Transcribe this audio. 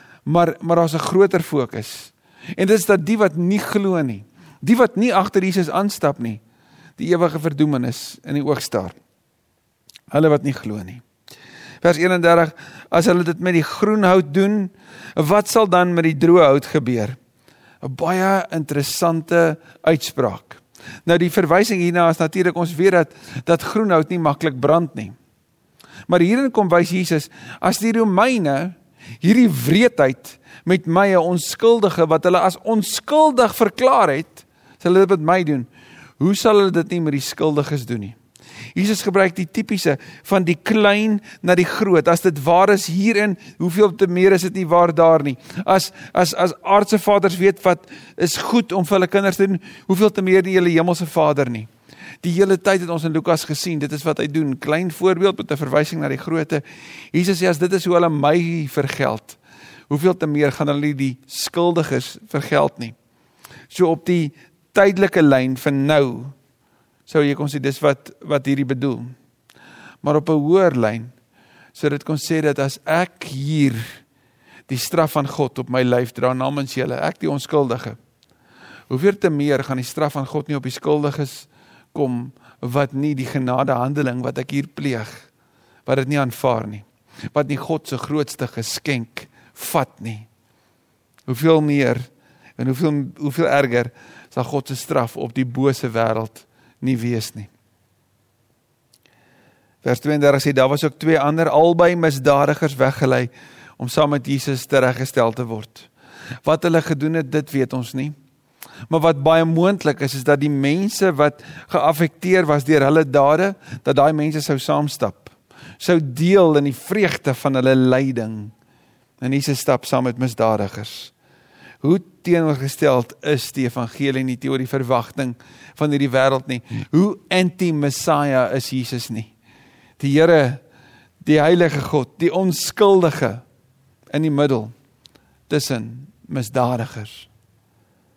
Maar maar daar's 'n groter fokus. En dit is dat die wat nie glo nie, die wat nie agter Jesus aanstap nie, die ewige verdoemenis in die oog staar. Hulle wat nie glo nie. Vers 31: As hulle dit met die groen hout doen, wat sal dan met die droë hout gebeur? 'n Baie interessante uitspraak. Nou die verwysing hierna is natuurlik ons weet dat dat groen hout nie maklik brand nie. Maar hierin kom wys Jesus as die Romeine hierdie wreedheid met my 'n onskuldige wat hulle as onskuldig verklaar het, sal hulle dit met my doen. Hoe sal hulle dit nie met die skuldiges doen nie? Jesus gebruik die tipiese van die klein na die groot. As dit waar is hierin, hoeveel te meer is dit nie waar daar nie. As as as aardse vaders weet wat is goed om vir hulle kinders te doen, hoeveel te meer die hele hemelse Vader nie. Die hele tyd het ons in Lukas gesien, dit is wat hy doen. Klein voorbeeld met 'n verwysing na die grootte. Jesus sê as dit is hoe hulle my vergeld, hoeveel te meer gaan hulle die skuldiges vergeld nie. So op die tydelike lyn van nou sou jy kon sê dis wat wat hierdie bedoel. Maar op 'n hoër lyn sou dit kon sê dat as ek hier die straf van God op my lyf dra namens julle, ek die onskuldige. Hoeveel te meer gaan die straf van God nie op die skuldiges kom wat nie die genade handeling wat ek hier pleeg wat dit nie aanvaar nie. Wat nie God se grootste geskenk vat nie. Hoeveel meer en hoeveel hoeveel erger sal God se straf op die bose wêreld nie wees nie. Vers 32 sê daar was ook twee ander albei misdadigers weggelei om saam met Jesus tereggestel te word. Wat hulle gedoen het, dit weet ons nie. Maar wat baie moontlik is is dat die mense wat geaffekteer was deur hulle dade, dat daai mense sou saamstap, sou deel in die vreugde van hulle lyding En Jesus stap saam met misdadigers. Hoe teenoorgesteld is die evangelie nie teenoor die verwagting van hierdie wêreld nie. Hoe anti-Messia is Jesus nie. Die Here, die heilige God, die onskuldige in die middel tussen misdadigers.